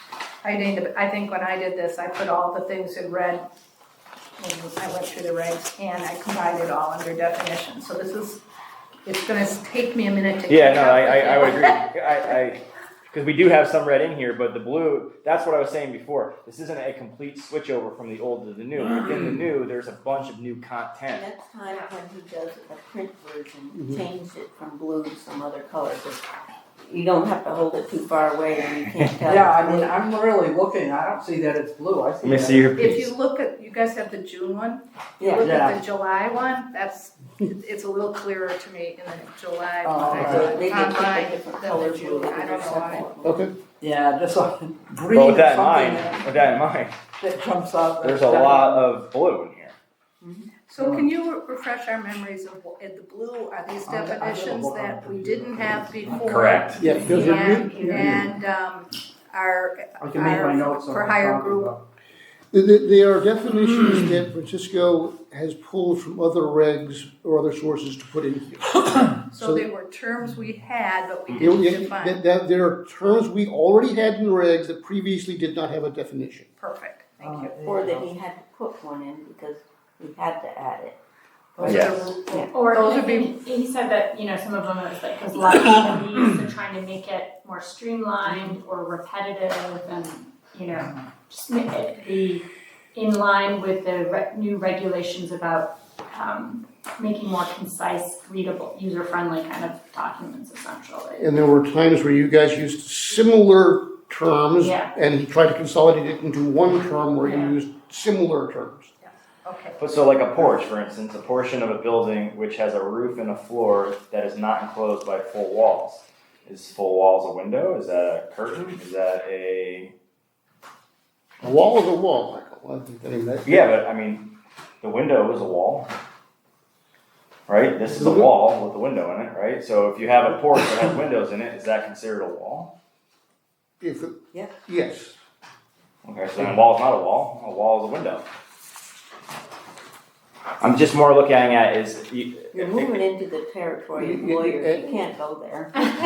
I need to, I think when I did this, I put all the things in red. when I went through the regs and I combined it all under definition, so this is, it's gonna take me a minute to. Yeah, catch no, up I, I, with I would you. agree. I, I, because we do have some red in here, but the blue, that's what I was saying before. This isn't a complete switch over from the old to the new. Within the new, there's a bunch of new content. Next time when he does a print version, change it from blue to some other color, but you don't have to hold it too far away and you can't tell. Yeah, I mean, I'm really looking, I don't see that it's blue, I see. that- your If you look at, you guys have the June one, you Yeah, look Yeah. at the July one, that's, it's a little clearer to me in the July. Oh, one. alright. so they get Online a different than color the June, blue. I don't know why. Okay, Yeah, just like green But with or that in something mind, that with that in mind, that jumps up. there's a lot of blue in here. So can you re- refresh our memories of, what- the blue, are Oh, these I- I don't know definitions what that I'm- we didn't have before? yeah, those are And, new. and, um, our, I can make my our- notes on for what I'm higher talking group. about. Th- th- There are definitions that Francisco has pulled from other regs or other sources to put in here. So- so they were terms we had, but we You- didn't you- that- define, that- There are terms we already had in regs that previously did not have a definition. perfect, thank you. Or that he had to put one in because we had to add it. Those are Yes. the- Yeah. Or Those would he, he said that, you know, some of them it was like was less than these, they're trying to make it more streamlined or repetitive and, you know, just make it be in line with the re- new regulations about um, making more concise, readable, user-friendly kind of documents essentially. And there were times where you guys used similar terms Yeah. and tried to consolidate it into one term where you Yeah. used similar terms. Okay, But so like a porch, for instance, a portion of a building which has a roof and a floor that is not enclosed by full walls. Is full walls a window? Is that a curtain? Is that a A wall is a wall, Michael. I think that- I mean, that- Yeah, but I mean, the window is a wall. Right? This is Mm-hmm. a wall with a window in it, right? So if you have a porch that has windows in it, is that considered a wall? If, it- Yeah. yes, Okay, so then a wall is not a wall, a wall is a window. I'm just more looking at is. you- You're moving into the territory of You- you- lawyers, you can't go there.